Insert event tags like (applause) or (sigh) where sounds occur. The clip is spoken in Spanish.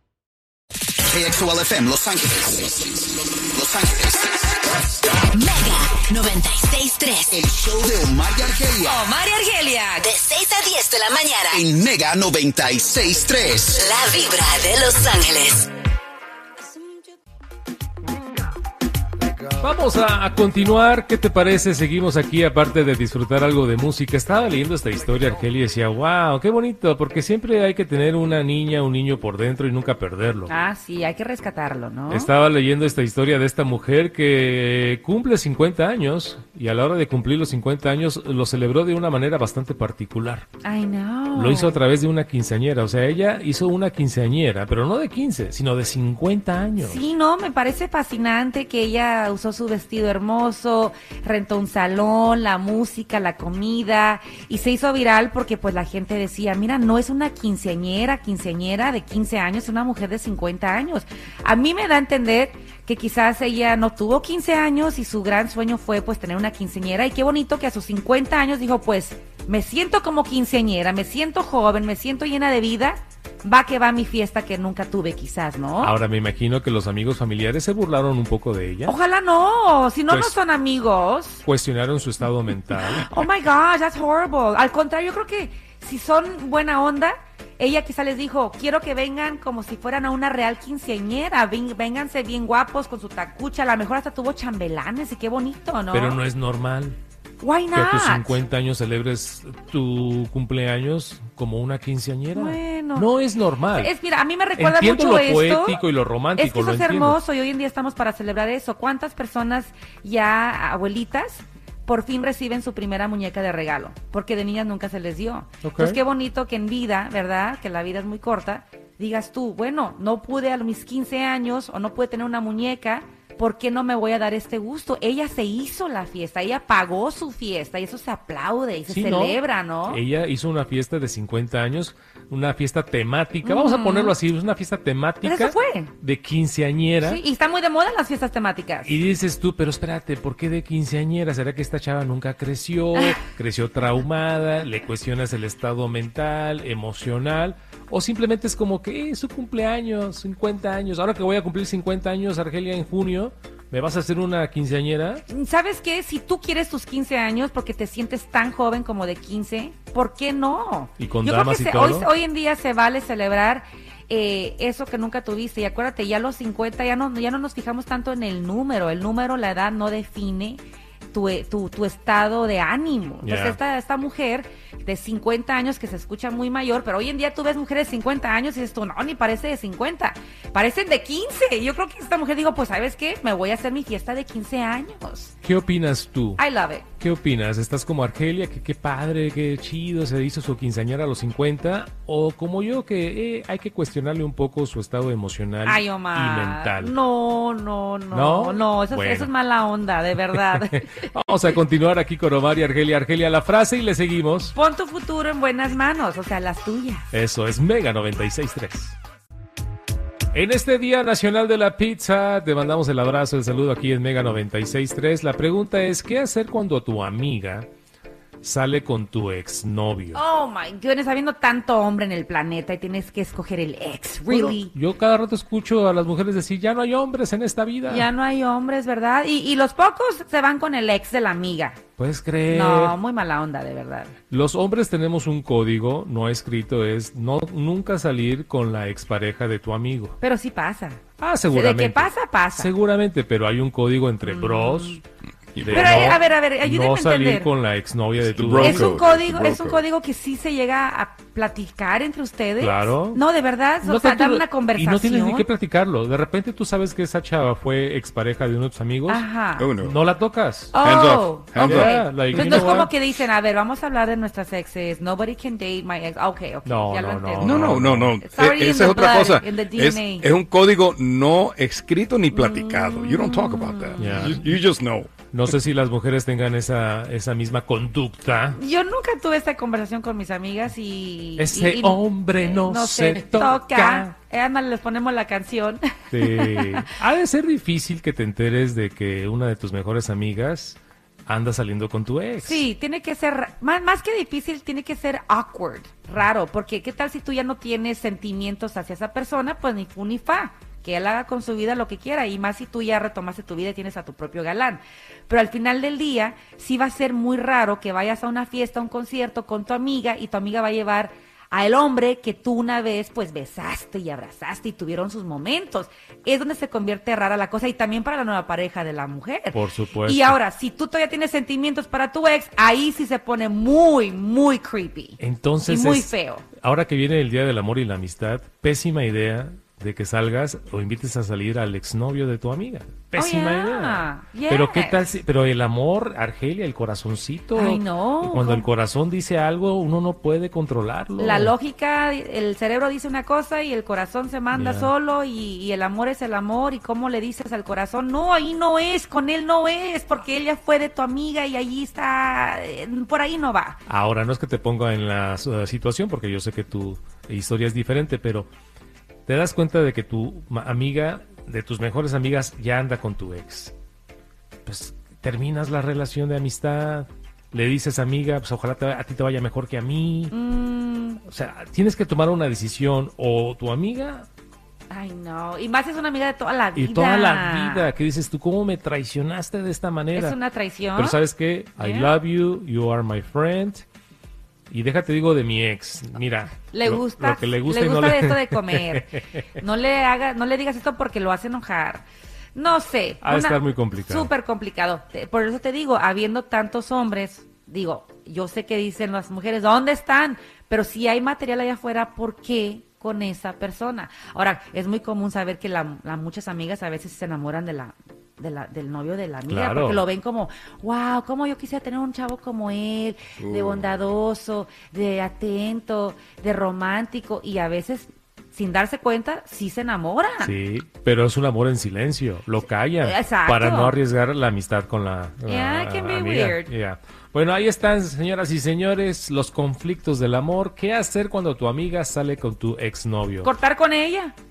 KXOLFM Los Ángeles. Los Ángeles. Mega 96.3. El show de Omar y Argelia Omar y Argelia. De 6 a 10 de la mañana. en Mega 96.3. La vibra de Los Ángeles. Vamos a, a continuar. ¿Qué te parece? Seguimos aquí, aparte de disfrutar algo de música. Estaba leyendo esta historia, Argelia, y decía, wow, qué bonito, porque siempre hay que tener una niña, un niño por dentro y nunca perderlo. Ah, sí, hay que rescatarlo, ¿no? Estaba leyendo esta historia de esta mujer que cumple 50 años y a la hora de cumplir los 50 años lo celebró de una manera bastante particular. Ay, no. Lo hizo a través de una quinceañera, o sea, ella hizo una quinceañera, pero no de 15, sino de 50 años. Sí, no, me parece fascinante que ella usó su vestido hermoso, rentó un salón, la música, la comida y se hizo viral porque pues la gente decía, mira, no es una quinceañera, quinceañera de 15 años, es una mujer de 50 años. A mí me da a entender que quizás ella no tuvo 15 años y su gran sueño fue pues tener una quinceañera y qué bonito que a sus 50 años dijo, pues me siento como quinceañera, me siento joven, me siento llena de vida. Va que va mi fiesta que nunca tuve quizás, ¿no? Ahora me imagino que los amigos familiares se burlaron un poco de ella. Ojalá no, si no, Pues- no son amigos. cuestionaron su estado mental. Oh my gosh, that's horrible. Al contrario, yo creo que si son buena onda, ella quizá les dijo, quiero que vengan como si fueran a una real quinceañera, ven- vénganse bien guapos con su tacucha, a lo mejor hasta tuvo chambelanes y qué bonito, (laughs) ¿no? Pero no es normal Why que a tus not? 50 años celebres tu cumpleaños como una quinceañera. Bueno. No es normal. Es, mira, a mí me recuerda Ah, Entiendo mucho lo esto. poético y lo romántico, Es que eso lo es entiendo. hermoso y hoy en día estamos para celebrar eso. ¿Cuántas personas ya abuelitas por fin reciben su primera muñeca de regalo? Porque de niñas nunca se les dio. Ok. Entonces qué bonito que en vida, ¿verdad? Que la vida es muy corta. Digas tú, bueno, no pude a mis 15 años o no pude tener una muñeca. ¿Por qué no me voy a dar este gusto? Ella se hizo la fiesta, ella pagó su fiesta y eso se aplaude y se Sí, ¿no? celebra, ¿no? Ella hizo una fiesta de 50 años, una fiesta temática, vamos a ponerlo así, es una fiesta temática Pero eso fue. de quinceañera. Sí, y está muy de moda las fiestas temáticas. Y dices tú, pero espérate, ¿por qué de quinceañera? ¿Será que esta chava nunca (laughs) creció? ¿Creció traumada? ¿Le cuestionas el estado mental, emocional? ¿O simplemente es como que eh, su cumpleaños, 50 años? Ahora que voy a cumplir 50 años, Argelia, en junio, ¿me vas a hacer una quinceañera? ¿Sabes qué? Si tú quieres tus 15 años porque te sientes tan joven como de 15, ¿por qué no? Y con Yo dramas y creo que se- todo. Hoy, hoy en día se vale celebrar eh, eso que nunca tuviste. Y acuérdate, ya a los 50 ya no, ya no nos fijamos tanto en el número. El número, la edad no define tu, eh, tu, tu estado de ánimo. Entonces, Ya. esta, esta mujer de 50 años que se escucha muy mayor, pero hoy en día tú ves mujeres de 50 años y dices tú, no, ni parece de 50, parecen de 15. Yo creo que esta mujer dijo, pues, ¿sabes qué? Me voy a hacer mi fiesta de 15 años. ¿Qué opinas tú? I love it. ¿Qué opinas? ¿Estás como Argelia, que qué padre, qué chido, se hizo su quinceañera a los 50? ¿O como yo, que eh, hay que cuestionarle un poco su estado emocional Ay, y Omar. mental? No, no, no. ¿No? No, eso, es- Bueno. eso es mala onda, de verdad. (laughs) Vamos a continuar aquí con Omar y Argelia. Argelia, la frase y le seguimos. Pon tu futuro en buenas manos, o sea, las tuyas. Eso es Mega 96.3. En este Día Nacional de la Pizza, te mandamos el abrazo, el saludo aquí en Mega 96.3. La pregunta es, ¿qué hacer cuando tu amiga sale con tu exnovio? Oh my goodness, habiendo tanto hombre en el planeta y tienes que escoger el ex, really. Yo cada rato escucho a las mujeres decir, ya no hay hombres en esta vida. ya no hay hombres, ¿verdad? Y, y los pocos se van con el ex de la amiga. ¿Puedes creer? No, muy mala onda, de verdad. Los hombres tenemos un código no escrito, es no, nunca salir con la expareja de tu amigo. Pero sí pasa. Ah, seguramente. De que pasa, pasa. Mm. Seguramente, pero hay un código entre bros. de Pero, eh, a ver, a ver, ayúdenme no a salir entender. con la exnovia de tu Bro es un code, código, bro es un code. código que sí se llega a platicar entre ustedes. Claro. No, de verdad, o sea, tanto- dar una conversación. Y no tienes ni que platicarlo. De repente tú sabes que esa chava fue expareja de uno de tus amigos. Ajá. Oh, no. No la tocas. Oh, Hands off, hands ok. off. Yeah, like, Entonces, you no know es como what? que dicen, a ver, vamos a hablar de nuestras exes. Nobody can date my ex. Ah, Ok, ok. No, ya no, lo entiendo. No, no, no, no. It's already Eh, in esa the es otra blood, cosa. in the Es, DNA. es un código no escrito ni platicado. You don't talk about that. Yeah. You, you just know. No sé si las mujeres tengan esa, esa misma conducta. Yo nunca tuve esta conversación con mis amigas y... Ese y- y- hombre no, se, toca. Eh, además, les ponemos la canción. Este, (laughs) ha de ser difícil que te enteres de que una de tus mejores amigas anda saliendo con tu ex. Sí, tiene que ser, más, más que difícil, tiene que ser awkward, raro, porque qué tal si tú ya no tienes sentimientos hacia esa persona, pues ni fu ni fa, que él haga con su vida lo que quiera, y más si tú ya retomaste tu vida y tienes a tu propio galán. Pero al final del día, sí va a ser muy raro que vayas a una fiesta, a un concierto con tu amiga y tu amiga va a llevar al hombre que tú una vez pues besaste y abrazaste y tuvieron sus momentos. Es donde se convierte rara la cosa y también para la nueva pareja de la mujer. Por supuesto. Y ahora, si tú todavía tienes sentimientos para tu ex, ahí sí se pone muy, muy creepy. Entonces Y muy es- feo. Ahora que viene el Día del Amor y la Amistad, pésima idea de que salgas o invites a salir al exnovio de tu amiga. Pésima Oh, yeah. idea. Pero qué Yes. tal si, pero el amor, Argelia, el corazoncito. Ay, no. Cuando el ¿Cómo? corazón dice algo, uno no puede controlarlo. La lógica, el cerebro dice una cosa y el corazón se manda Ya. solo y, y el amor es el amor y cómo le dices al corazón, no, ahí no es, con él no es, porque él ya fue de tu amiga y ahí está, eh, por ahí no va. Ahora no es que te ponga en la eh, situación, porque yo sé que tu historia es diferente, pero te das cuenta de que tu ma- amiga, de tus mejores amigas, ya anda con tu ex. Pues terminas la relación de amistad, le dices amiga, pues ojalá te- a ti te vaya mejor que a mí. Mm. O sea, tienes que tomar una decisión o tu amiga Ay, no. Y más es una amiga de toda la y vida. toda la vida que dices tú, ¿cómo me traicionaste de esta manera? Es una traición. Pero sabes qué, I Yeah. love you, you are my friend. Y déjate digo de mi ex, mira. Le lo- gusta, lo que le gusta, le y no gusta de (laughs) esto de comer. No le haga, no le digas esto porque lo hace enojar. No sé. Ha de estar muy complicado. Súper complicado. Te- Por eso te digo, habiendo tantos hombres, digo, yo sé que dicen las mujeres, ¿dónde están? Pero si hay material allá afuera, ¿por qué con esa persona? Ahora, es muy común saber que la, la- muchas amigas a veces se enamoran de la, de la- del novio de la amiga, Claro. porque lo ven como, wow, cómo yo quisiera tener un chavo como él, de bondadoso, de atento, de romántico, y a veces, sin darse cuenta, sí se enamoran. Sí, pero es un amor en silencio, lo callan. Exacto. Para no arriesgar la amistad con la. la Yeah, it can be amiga. weird. Yeah. Bueno, ahí están, señoras y señores, los conflictos del amor. ¿Qué hacer cuando tu amiga sale con tu exnovio? Cortar con ella,